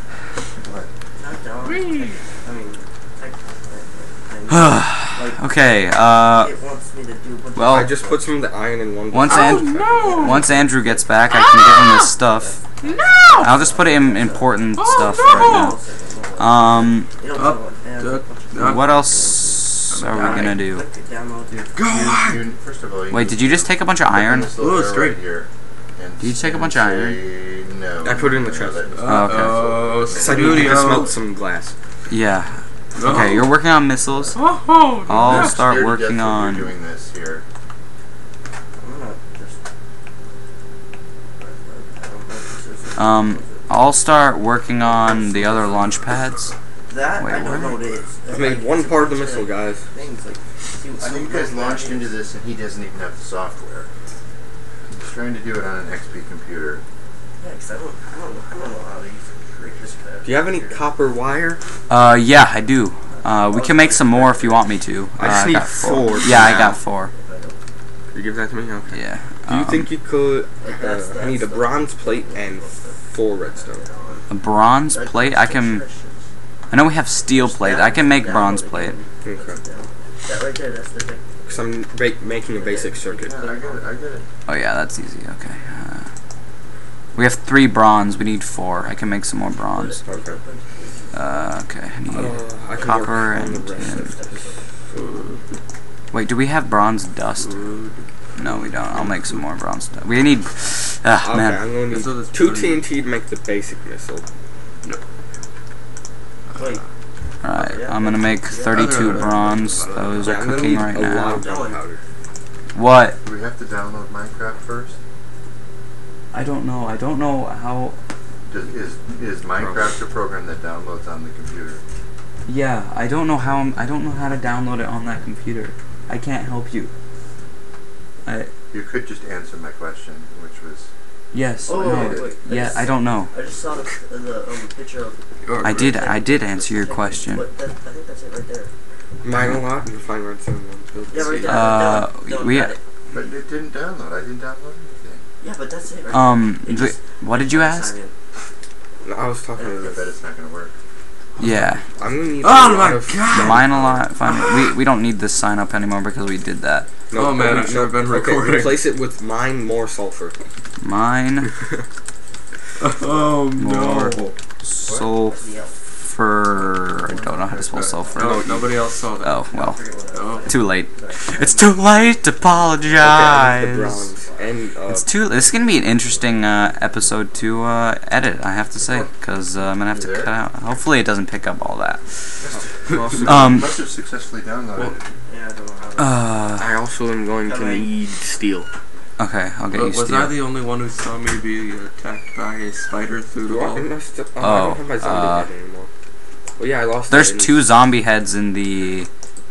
not download. I mean, technically, I- like, okay, uh, it wants me to do. Well- I just put some of the iron in one. once box. An- no! once Andrew gets back, I can give him this stuff. No! I'll just put it in important Oh, stuff no. right now. Um, You don't Up, what- yeah, duck, what- duck. what else are we gonna do? Click to download. Go on! First of all, Wait, did you just take a bunch of iron? This little Ooh, arrow straight. right here. Did you take a bunch of say No. I put it in the No, chest. Oh, okay. Uh-oh, Cause I need to studio. smelt some glass. Yeah. Okay, you're working on missiles. Oh, oh, I'll start working on- You're doing this here. I'm gonna just. I don't know if this is- Um, I'll start working on the other launch pads. That Wait, I don't know what it is. I've made one part of the missile, guys. Things like. I think you guys launched into this and he doesn't even have the software. He's trying to do it on an XP computer. Yeah, 'cause I don't, I don't, I don't know how to use Creatures Do you have any copper wire? Uh, yeah, I do. Uh, we can make some more if you want me to. I Uh, just need got four for Yeah, I got four. Could you give that to me? Okay. Yeah. Do you um, think you could? Uh, I need a bronze plate and four redstone. a bronze plate? I can. I know we have steel plate. I can make bronze plate. Okay. That right there, that's the thing. Because I'm making a basic circuit. I get it, I get it. Oh yeah, that's easy. Okay. Uh, we have three bronze. We need four. I can make some more bronze. Okay. Uh, okay. I need Uh, I copper and, the rest. and. Wait, do we have bronze dust? No, we don't. I'll make some more bronze dust. We need. Ah, Okay, man. I'm gonna need two TNT to make the basic missile. Wait, Alright, I'm gonna make 32 bronze. Those are cooking right now. What? Do we have to download Minecraft first? I don't know. I don't know how. Is is is Minecraft a program that downloads on the computer? Yeah, I don't know how. I'm, I don't know how to download it on that computer. I can't help you. I You could just answer my question, which was yes. Oh, no, wait, wait, I yeah, just- I don't know. I just saw the, the um, picture of. You're I did. I did answer your question. But that, I think that's it right there. Mine a lot and find redstone and Yeah, right there. Uh, that one, that one, we- got it. But it didn't download. I didn't download anything. Yeah, but that's it right Um, there. It just- what did you ask? No, I was talking to I bet it's not going to work. Yeah, I'm gonna need. Oh my God! mine a lot. Fine. We we don't need this sign up anymore because we did that. No, Oh, man, no, I should've been recording. okay, recording. replace it with mine more sulfur. Mine Oh more no! sulfur. I don't know how to spell sulfur. No, nobody else saw that. Oh well, Oh. too late. It's too late to apologize. need the bronze and uh, It's too. This is gonna be an interesting uh, episode to uh, edit. I have to say, because uh, I'm gonna have to cut out. Hopefully, it doesn't pick up all that. Um, must have successfully downloaded. it. Yeah, I don't know how to. Uh, I also am going to Alright. need steel. okay, I'll get But you was I the only one who saw me be attacked by a spider through the wall? am still, oh, I Oh, don't have my zombie uh, head anymore. Well, yeah, I lost. There's two zombie heads in the